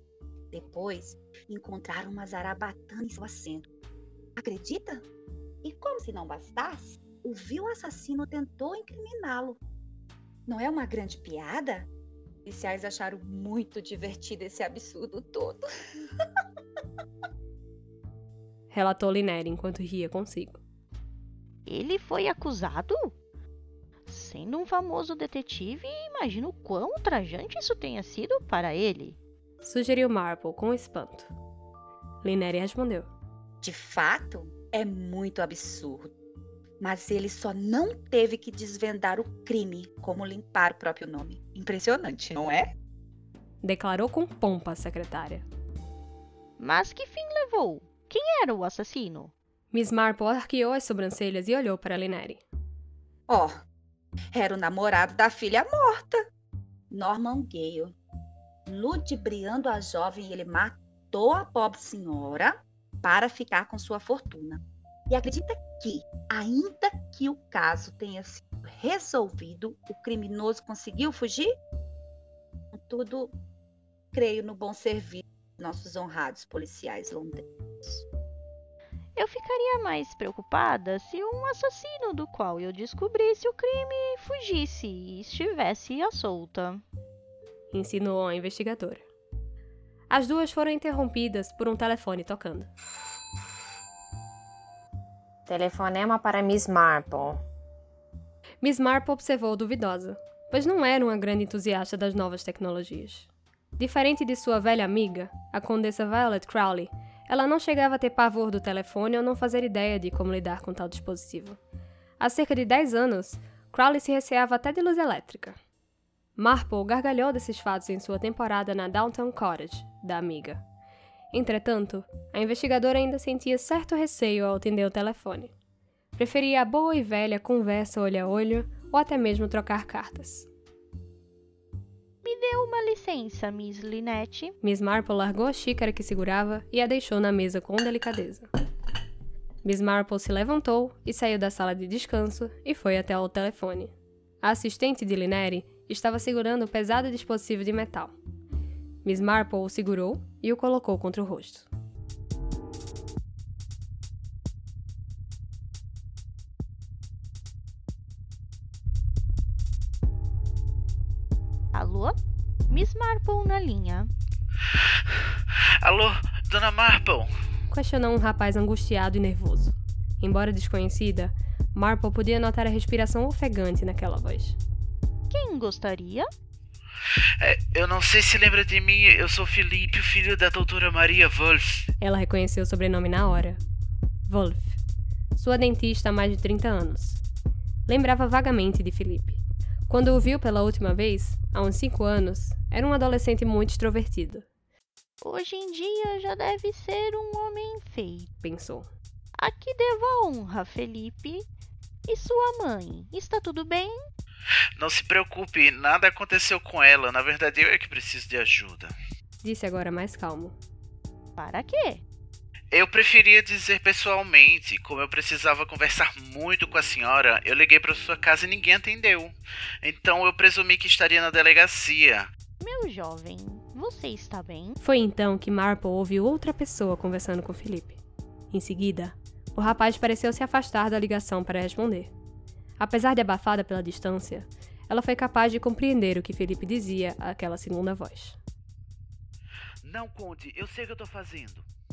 Depois, encontraram uma zarabatana em seu assento. Acredita? E como se não bastasse, o vil assassino tentou incriminá-lo. Não é uma grande piada? Os policiais acharam muito divertido esse absurdo todo. Relatou Lineri enquanto ria consigo. Ele foi acusado? Sendo um famoso detetive, imagino quão ultrajante isso tenha sido para ele. Sugeriu Marple com espanto. Lineri respondeu: De fato, é muito absurdo. Mas ele só não teve que desvendar o crime como limpar o próprio nome. Impressionante, não é? Declarou com pompa a secretária. Mas que fim levou? Quem era o assassino? Miss Marple arqueou as sobrancelhas e olhou para Lineri. Ó, oh, era o namorado da filha morta, Norman Gale. Ludibriando a jovem, ele matou a pobre senhora para ficar com sua fortuna. E acredita que, ainda que o caso tenha sido resolvido, o criminoso conseguiu fugir? Tudo creio no bom serviço dos nossos honrados policiais londrinos. Eu ficaria mais preocupada se um assassino do qual eu descobrisse o crime fugisse e estivesse à solta. Insinuou a investigadora. As duas foram interrompidas por um telefone tocando. Telefonema para Miss Marple. Miss Marple observou duvidosa, pois não era uma grande entusiasta das novas tecnologias. Diferente de sua velha amiga, a condessa Violet Crowley, ela não chegava a ter pavor do telefone ou não fazer ideia de como lidar com tal dispositivo. Há cerca de 10 anos, Crowley se receava até de luz elétrica. Marple gargalhou desses fatos em sua temporada na Downtown Cottage, da amiga. Entretanto, a investigadora ainda sentia certo receio ao atender o telefone. Preferia a boa e velha conversa olho a olho ou até mesmo trocar cartas. Me dê uma licença, Miss Linette. Miss Marple largou a xícara que segurava e a deixou na mesa com delicadeza. Miss Marple se levantou e saiu da sala de descanso e foi até o telefone. A assistente de Lineri estava segurando o pesado dispositivo de metal. Miss Marple o segurou e o colocou contra o rosto. Alô? Miss Marple na linha. Alô, Dona Marple? Questionou um rapaz angustiado e nervoso. Embora desconhecida, Marple podia notar a respiração ofegante naquela voz. Quem gostaria? É, eu não sei se lembra de mim, eu sou Felipe, o filho da doutora Maria Wolf. Ela reconheceu o sobrenome na hora. Wolf. Sua dentista há mais de 30 anos. Lembrava vagamente de Felipe. Quando o viu pela última vez, há uns 5 anos, era um adolescente muito extrovertido. Hoje em dia já deve ser um homem feio, pensou. Aqui devo a honra, Felipe. E sua mãe, está tudo bem? Não se preocupe, nada aconteceu com ela. Na verdade, eu é que preciso de ajuda. Disse agora mais calmo. Para quê? Eu preferia dizer pessoalmente. Como eu precisava conversar muito com a senhora, eu liguei para sua casa e ninguém atendeu. Então eu presumi que estaria na delegacia. Meu jovem, você está bem? Foi então que Marple ouviu outra pessoa conversando com Felipe. Em seguida, o rapaz pareceu se afastar da ligação para responder. Apesar de abafada pela distância, ela foi capaz de compreender o que Felipe dizia àquela segunda voz. Não, Conde, eu sei o que eu tô fazendo.